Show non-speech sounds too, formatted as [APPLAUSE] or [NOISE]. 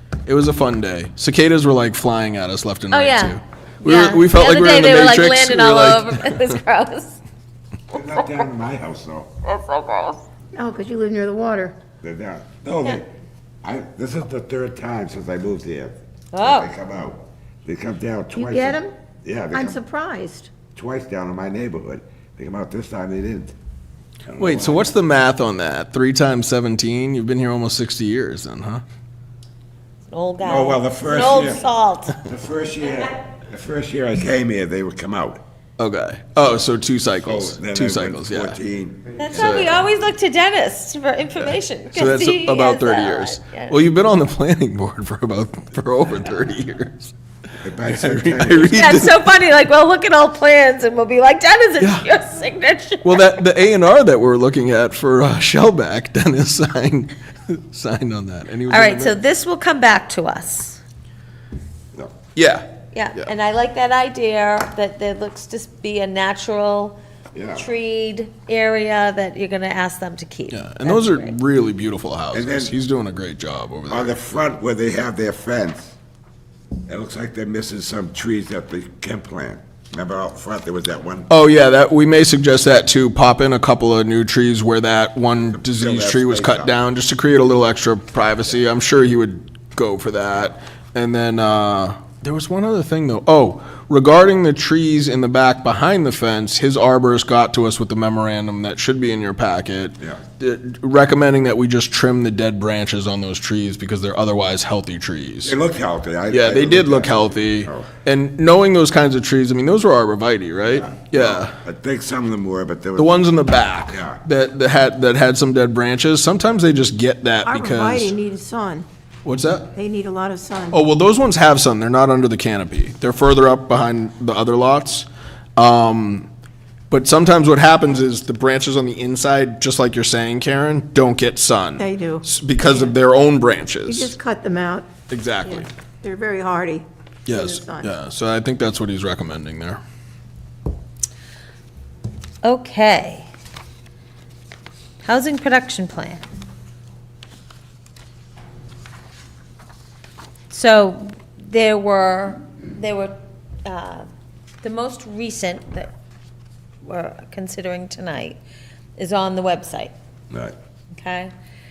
It was a fun day. Cicadas were like flying at us left and Oh, right yeah. too. We Yeah. were, we felt like we other were day in the they were, like, Matrix. landing We were all like- over. [LAUGHS] It [LAUGHS] was gross. They're not down in my house, though. That's so gross. Oh, because you live near the water. They're down. No, they, I, this is the third time since I moved here. that Oh. They come out. They come down twice. get 'em? Yeah, they I'm come surprised. twice down in my neighborhood. They come out this time, they didn't. I don't know Wait, so why. what's the math on that? Three times 17? You've been here almost 60 years then, huh? An old guy. Oh, well, the It's an first old year. [LAUGHS] salt. The first year, the first year I came here, they would come out. Okay. Oh, so two So cycles. then two I went cycles, yeah. Fourteen. That's why we always look to Dennis for information. So that's 'cause he about has 30 that. years. uh, Yeah. Well, you've been on the planning board for about for over 30 [LAUGHS] years. [LAUGHS] But I by read September- Yeah, this- it's so funny, like, well, look at all plans, and we'll be like, Dennis, Yeah. it's your signature. Well, that the A and R that we're looking at for uh, Shellback, [LAUGHS] Dennis signed signed on that. And he was All in right, the so mi- this will come back to us. No. yeah, Yeah, Yeah. and I like that idea, that there looks to be a natural Yeah. treed area that you're gonna ask them to keep. yeah, and those That's are great. really beautiful houses. then- He's doing a great job over there. On the front where they have their fence, it looks like they're missing some trees that they can plant. Remember out front, there was that one, Oh yeah, that we may suggest that too. Pop in a couple of new trees where that one disease that tree was space cut out. down, just to create a little extra privacy. I'm sure he would go for that. And then uh, there was one other thing though. Oh, regarding the trees in the back behind the fence, his arborist got to us with the memorandum that should be in your packet. Yeah. d- recommending that we just trim the dead branches on those trees because they're otherwise healthy trees. they looked healthy. I- Yeah, I they did at look it. healthy. Oh. And knowing those kinds of trees, I mean, those were arborvitae, right? Yeah. I think some of them were, but there The was, ones in the back Yeah. that, that had, that had some dead branches, sometimes they just get that Arborvitae because, need sun. what's that? They need a lot of sun. Oh, well, those ones have sun. They're not under the canopy. They're further up behind the other lots. Um, but sometimes what happens is the branches on the inside, just like you're saying, Karen, don't get sun. They do. S- Because of their own You just branches. cut them out. Exactly. They're very hardy. in the Yes, sun. yeah. So I think that's what he's recommending there. Okay. Housing production plan. So there were, there were, uh, the most recent that we're considering tonight is on the website, Right. okay?